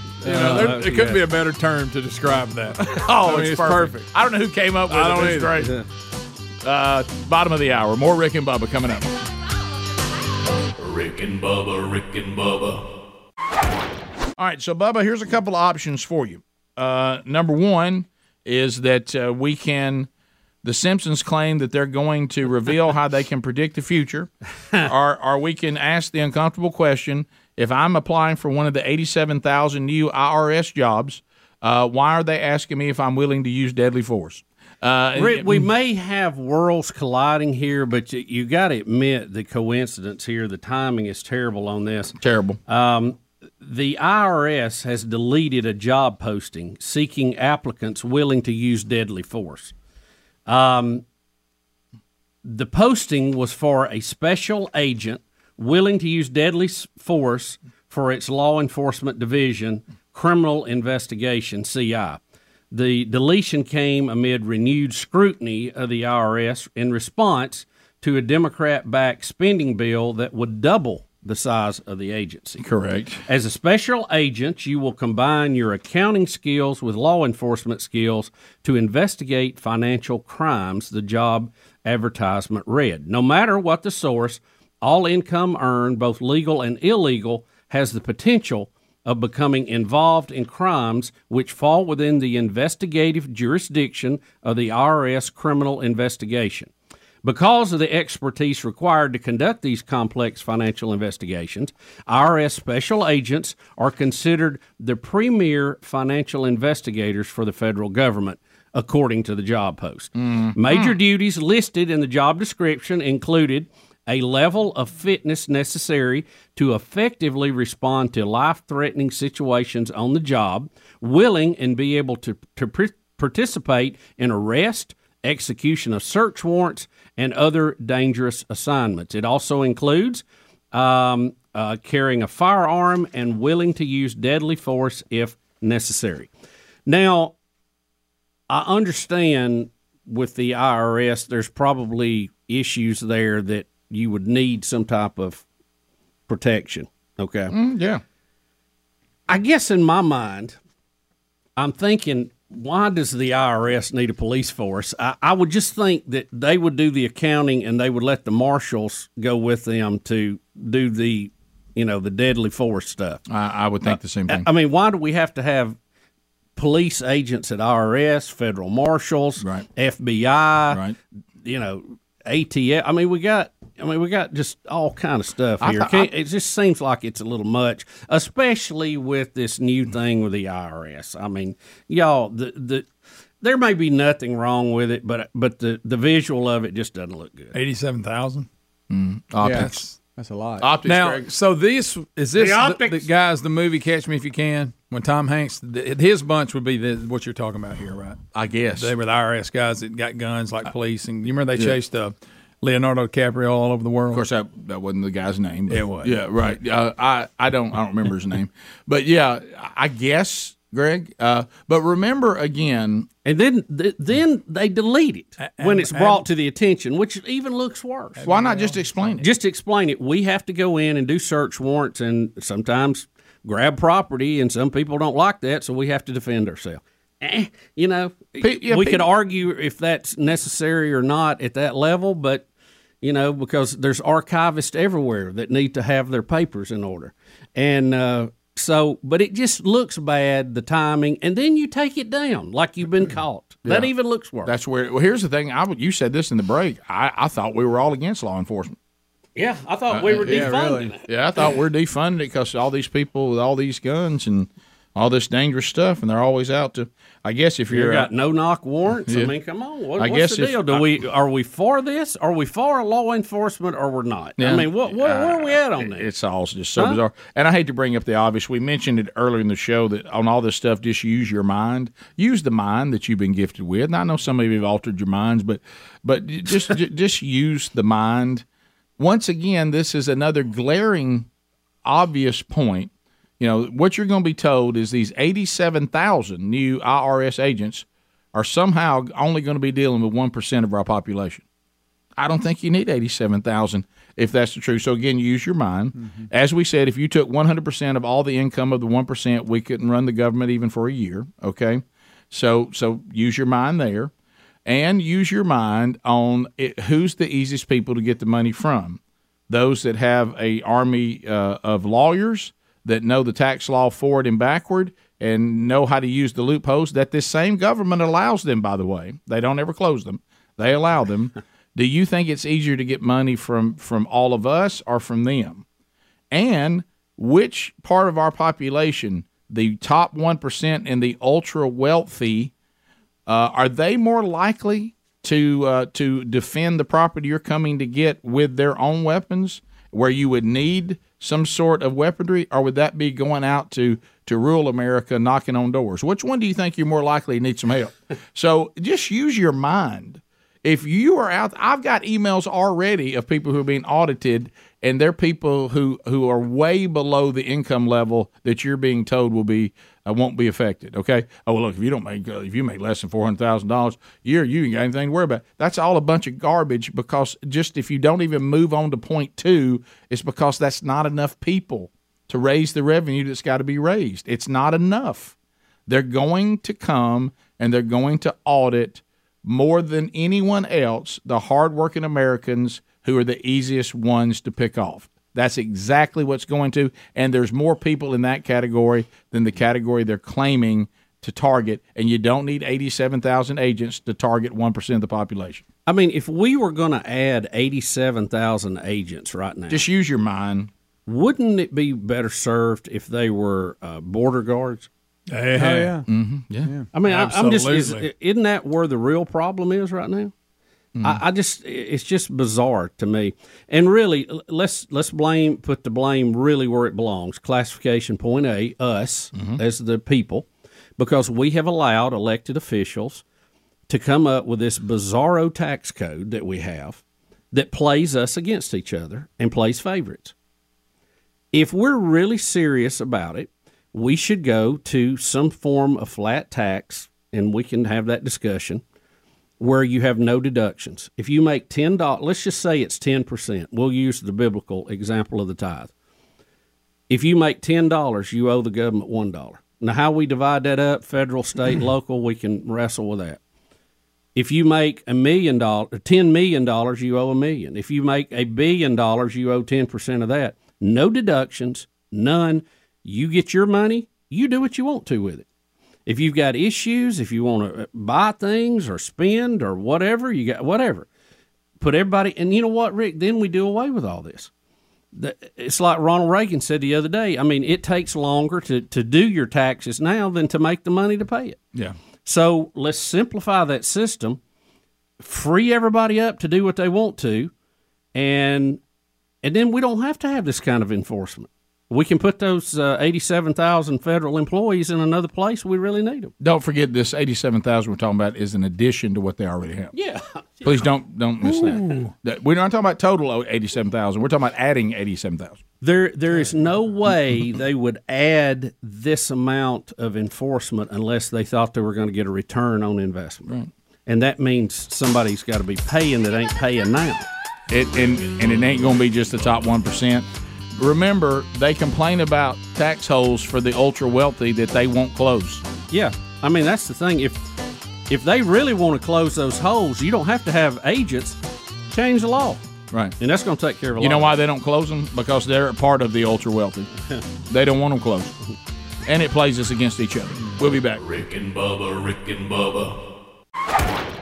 You know, there, Uh, there couldn't yeah. be a better term to describe that. Oh, I mean, it's, perfect. I don't know who came up with I don't it. but It's either. great. Uh, bottom of the hour. More Rick and Bubba coming up. Rick and Bubba, Rick and Bubba, All right, so Bubba, here's a couple of options for you. Uh, number one is that uh, we can. The Simpsons claim that they're going to reveal how they can predict the future, or, or we can ask the uncomfortable question: If I'm applying for one of the 87,000 new IRS jobs, uh, why are they asking me if I'm willing to use deadly force? Uh, Rick, we may have worlds colliding here, but you, you got to admit the coincidence here. The timing is terrible on this. Terrible. Um, the IRS has deleted a job posting seeking applicants willing to use deadly force. Um, the posting was for a special agent willing to use deadly s- force for its law enforcement division, criminal investigation, CI. The deletion came amid renewed scrutiny of the IRS in response to a Democrat backed spending bill that would double the size of the agency. Correct. As a special agent, you will combine your accounting skills with law enforcement skills to investigate financial crimes, the job advertisement read. No matter what the source, all income earned, both legal and illegal, has the potential of becoming involved in crimes which fall within the investigative jurisdiction of the IRS criminal investigation. Because of the expertise required to conduct these complex financial investigations, IRS special agents are considered the premier financial investigators for the federal government, according to the job post. Major duties listed in the job description included a level of fitness necessary to effectively respond to life threatening situations on the job, willing and be able to, to pr- participate in arrest, execution of search warrants, and other dangerous assignments. It also includes um, uh, carrying a firearm and willing to use deadly force if necessary. Now, I understand with the IRS, there's probably issues there that you would need some type of protection. Okay. yeah. I guess in my mind, I'm thinking, why does the IRS need a police force? I, I would just think that they would do the accounting and they would let the marshals go with them to do the you know, the deadly force stuff. I, I would think the same thing. I mean, why do we have to have police agents at IRS, federal marshals, FBI, you know, ATF? I mean, we got. I mean, we got just all kind of stuff I here. thought- Can't- it just seems like it's a little much, especially with this new thing with the IRS. I mean, y'all, the the there may be nothing wrong with it, but but the the visual of it just doesn't look good. Eighty-seven thousand. Optics. that's a lot. Optics, now, Greg. so this is this The the, the guys the movie Catch Me If You Can when Tom Hanks th his bunch would be the, what you're talking about here, right? I guess they were the IRS guys that got guns like police, and you remember they Yeah. chased uh, Leonardo DiCaprio all over the world. Of course, that that wasn't the guy's name. It was. Yeah, right. Uh, I I don't I don't remember his name, but yeah, I guess Greg. Uh, but remember again, and then then they delete it when it's brought to the attention, which even looks worse. Why not just explain it? Just explain it. We have to go in and do search warrants and sometimes grab property, and some people don't like that, so we have to defend ourselves. Eh, you know, Pe- yeah, we pe- could argue if that's necessary or not at that level, but you know, because there's archivists everywhere that need to have their papers in order, and uh, so, but it just looks bad the timing, and then you take it down like you've been caught. That Mm-hmm. Yeah. even looks worse. That's where. Well, here's the thing. I would. You said this in the break. I, I thought we were all against law enforcement. Yeah, I thought Uh, we were yeah, defunding really. it. Yeah, I thought we're defunding it because all these people with all these guns and all this dangerous stuff, and they're always out to. I guess if You you're got no knock warrants. I Yeah. mean, come on. What, I what's guess the if- deal? Do I- we are we for this? Are we for law enforcement or we're not? I Yeah. Uh, mean, what, what where are we at on that? It's all just so Huh? bizarre. And I hate to bring up the obvious. We mentioned it earlier in the show that on all this stuff, just use your mind. Use the mind that you've been gifted with. And I know some of you have altered your minds, but but just ju- just use the mind. Once again, this is another glaring, obvious point. You know what you're going to be told is these 87,000 new IRS agents are somehow only going to be dealing with one percent of our population. I don't think you need 87,000 if that's the truth. So again, use your mind. As we said, if you took 100% of all the income of the 1%, we couldn't run the government even for a year, okay? So so use your mind there and use your mind on it, who's the easiest people to get the money from. Those that have a army uh, of lawyers that know the tax law forward and backward and know how to use the loopholes that this same government allows them by the way. They don't ever close them. They allow them. Do you think it's easier to get money from from all of us or from them? And which part of our population, the top one percent and the ultra wealthy, uh, are they more likely to uh, to defend the property you're coming to get with their own weapons, where you would need some sort of weaponry, or would that be going out to to rural America knocking on doors? Which one do you think you're more likely to need some help? so just use your mind. If you are out, I've got emails already of people who are being audited, and they're people who who are way below the income level that you're being told will be uh, won't be affected. Okay. Oh well, look if you don't make uh, if you make less than four hundred thousand dollars a year, you ain't got anything to worry about. That's all a bunch of garbage because just if you don't even move on to point two, it's because that's not enough people to raise the revenue that's got to be raised. It's not enough. They're going to come and they're going to audit more than anyone else the hardworking Americans who are the easiest ones to pick off. That's exactly what's going to, and there's more people in that category than the category they're claiming to target. And you don't need 87,000 agents to target 1% of the population. I mean, if we were going to add 87,000 agents right now, just use your mind. Wouldn't it be better served if they were uh, border guards? Yeah. Oh, yeah. Mhm. Yeah. I mean, I, I'm just is, Absolutely. isn't that where the real problem is right now? I, I just it's just bizarre to me. And really, l- let's let's blame put the blame really where it belongs. Classification point A, us as the people, because we have allowed elected officials to come up with this bizarro tax code that we have that plays us against each other and plays favorites if we're really serious about it, we should go to some form of flat tax, and we can have that discussion where you have no deductions. If you make ten dollars, let's just say it's ten percent. We'll use the biblical example of the tithe. If you make ten dollars, you owe the government one dollar. Now, how we divide that up, federal, state, local, we can wrestle with that. If you make a million dollars, ten million dollars, you owe a million. If you make a billion dollars, you owe ten percent of that. no deductions, none. You get your money, you do what you want to with it. If you've got issues, if you want to buy things or spend or whatever, you got whatever. Put everybody, and you know what, Rick? Then we do away with all this. The- It's like Ronald Reagan said the other day. I mean, it takes longer to, to do your taxes now than to make the money to pay it. Yeah. So let's simplify that system, free everybody up to do what they want to, and and then we don't have to have this kind of enforcement. We can put those uh, eighty-seven thousand federal employees in another place. We really need them. Don't forget this eighty-seven thousand we're talking about is an addition to what they already have. Yeah. Please don't don't miss Ooh. that. that. We're not talking about total eighty-seven thousand. We're talking about adding eighty-seven thousand. There, there is no way they would add this amount of enforcement unless they thought they were going to get a return on investment, Right. and that means somebody's got to be paying that ain't paying now. It and and it ain't going to be just the top one percent. Remember, they complain about tax holes for the ultra wealthy that they won't close. Yeah, I mean that's the thing. If if they really want to close those holes, you don't have to have agents change the law. Right. And that's going to take care of a You lot. know why they don't close them? Because they're a part of the ultra wealthy. they don't want them closed, and it plays us against each other. We'll be back. Rick and Bubba, Rick and Bubba.